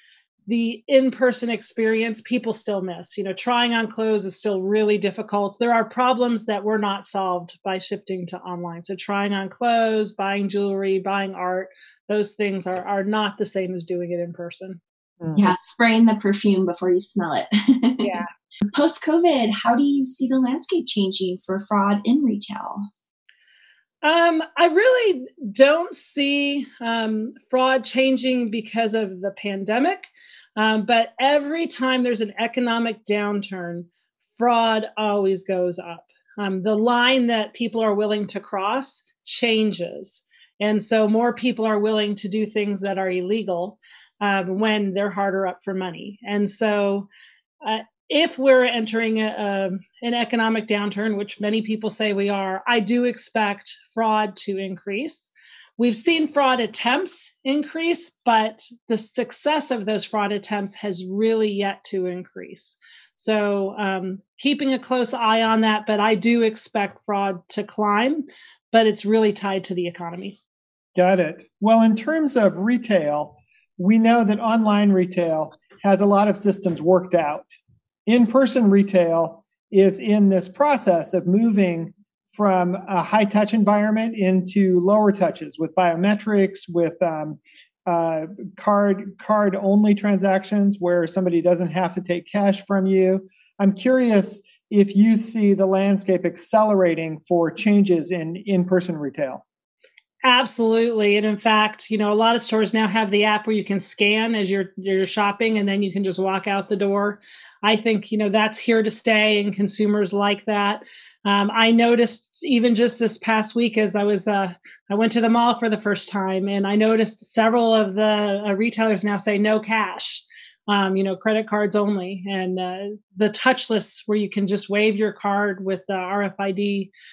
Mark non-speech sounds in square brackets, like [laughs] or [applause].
the in-person experience people still miss. You know trying on clothes is still really difficult. There are problems that were not solved by shifting to online. So trying on clothes buying jewelry buying art those things are are not the same as doing it in person. Yeah spraying the perfume before you smell it. [laughs] Yeah post covid how do you see the landscape changing for fraud in retail um, I really don't see um, fraud changing because of the pandemic. Um, but every time there's an economic downturn, fraud always goes up. Um, the line that people are willing to cross changes. And so more people are willing to do things that are illegal um, when they're harder up for money. And so uh, if we're entering a, a, an economic downturn, which many people say we are, I do expect fraud to increase. We've seen fraud attempts increase, but the success of those fraud attempts has really yet to increase. So, um, keeping a close eye on that, but I do expect fraud to climb, but it's really tied to the economy. Got it. Well, in terms of retail, we know that online retail has a lot of systems worked out in person retail is in this process of moving from a high touch environment into lower touches with biometrics, with um, uh, card card only transactions where somebody doesn't have to take cash from you. I'm curious if you see the landscape accelerating for changes in in person retail. Absolutely. And in fact, you know, a lot of stores now have the app where you can scan as you're you're shopping and then you can just walk out the door. I think, you know, that's here to stay and consumers like that. Um, I noticed even just this past week as I was, uh, I went to the mall for the first time and I noticed several of the uh, retailers now say no cash, um, you know, credit cards only. And uh, the touchless where you can just wave your card with the RFID